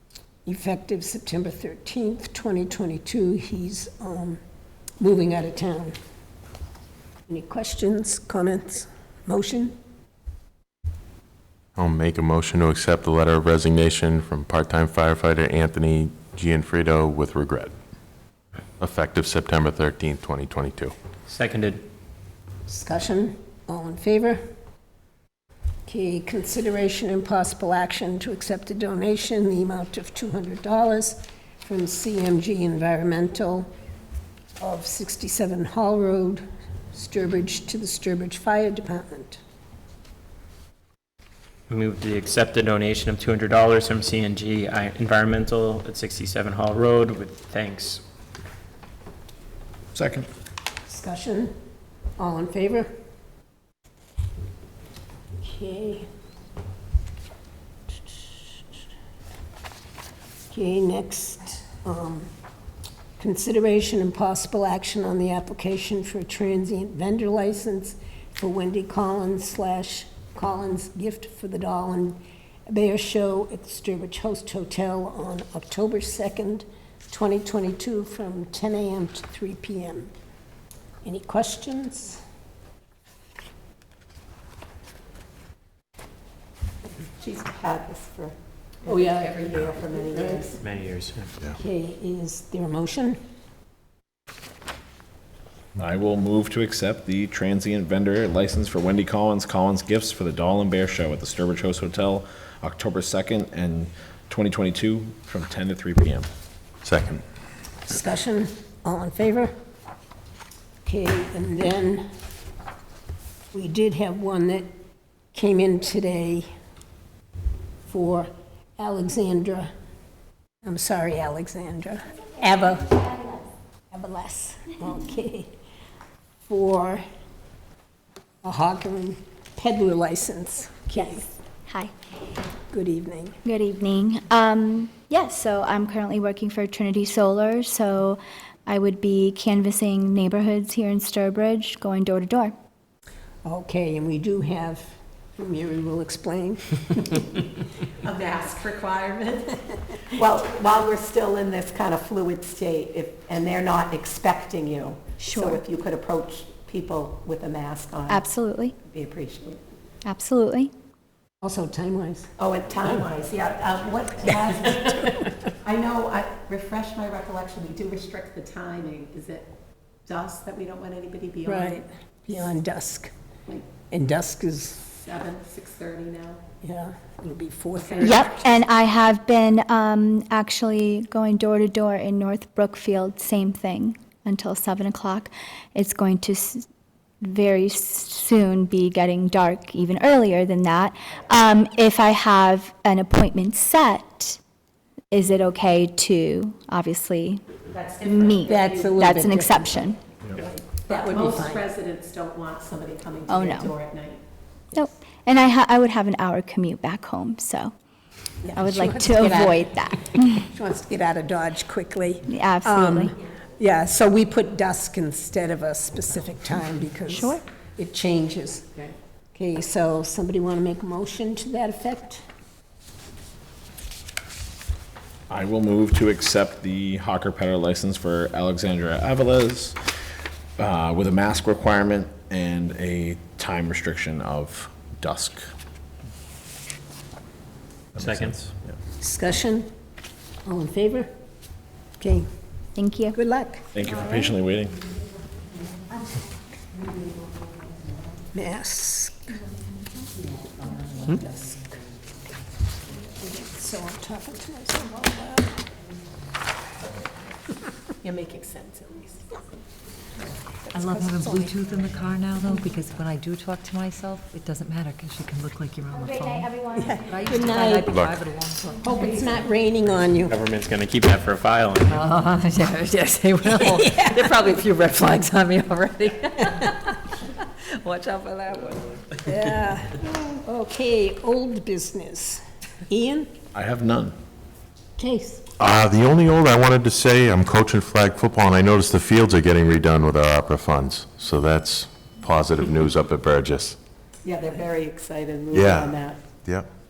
effective September 13th, 2022. He's um, moving out of town. Any questions, comments, motion? I'll make a motion to accept the letter of resignation from part-time firefighter Anthony Gianfrido with regret, effective September 13th, 2022. Seconded. Discussion, all in favor? Okay, consideration and possible action to accept a donation, the amount of $200 from CMG Environmental of 67 Hall Road, Sturbridge, to the Sturbridge Fire Department. Move to accept the donation of $200 from CNG I- Environmental at 67 Hall Road with thanks. Second. Discussion, all in favor? Okay. Okay, next, um, consideration and possible action on the application for a transient vendor license for Wendy Collins slash Collins Gift for the Doll and Bear Show at the Sturbridge Host Hotel on October 2nd, 2022, from 10 a.m. to 3 p.m. Any questions? She's had this for Oh, yeah. every year for many years. Many years. Okay, is there a motion? I will move to accept the transient vendor license for Wendy Collins, Collins Gifts for the Doll and Bear Show at the Sturbridge Host Hotel, October 2nd and 2022, from 10 to 3 p.m. Second. Discussion, all in favor? Okay, and then we did have one that came in today for Alexandra, I'm sorry, Alexandra, Ava, Avalas, okay, for a Hawthorne peddler license. Okay, Hi, good evening. good evening. Um, yes, so I'm currently working for Trinity Solar, so I would be canvassing neighborhoods here in Sturbridge, going door to door. Okay, and we do have, Mary will explain. A mask requirement. Well, while we're still in this kind of fluid state, if, and they're not expecting you. So Sure. if you could approach people with a mask on, it'd Absolutely, be appreciated. absolutely. Also, time-wise, Oh, and time-wise, yeah, uh, what has, I know, I, refresh my recollection, we do restrict the timing. Is it dusk that we don't want anybody beyond? right, beyond dusk. Like And dusk is, seven, 6:30 now? yeah, it'll be 4:30. Yep, and I have been um, actually going door to door in North Brookfield, same thing, until 7 o'clock. It's going to s- very soon be getting dark, even earlier than that. Um, If I have an appointment set, is it okay to, obviously, meet? That's a little bit That's an different. exception. That would be Most fine. residents don't want somebody coming Oh, to their no. door at night. Nope. And I ha- I would have an hour commute back home, so I would she like wants to to get out. avoid that. She wants to get out of Dodge quickly. Absolutely. Um, Yeah, so we put dusk instead of a specific time because Sure. it changes. Okay, so somebody want to make a motion to that effect? I will move to accept the hawker Peddler license for Alexandra Avalas uh, with a mask requirement and a time restriction of dusk. Seconds. Discussion? All in favor? Okay, Thank you. good luck. Thank you for patiently waiting. Mask. Mask. So I'm talking to myself out loud. You're making sense at least. I love having Bluetooth in the car now, though, because when I do talk to myself, it doesn't matter, because you can look like you're on the phone. everyone. But I used to Good find I'd night. be driving along. Hope it's not raining on you. Government's going to keep that for a file. and Oh, yes, yes, they will. There are probably a few red flags on me already. Watch out for that one. Yeah. Okay, old business. Ian? I have none. Case. Uh, The only old I wanted to say, I'm coaching flag football, and I noticed the fields are getting redone with our opera funds. So that's positive news up at Burgess. Yeah, they're very excited moving Yeah. on that. Yep.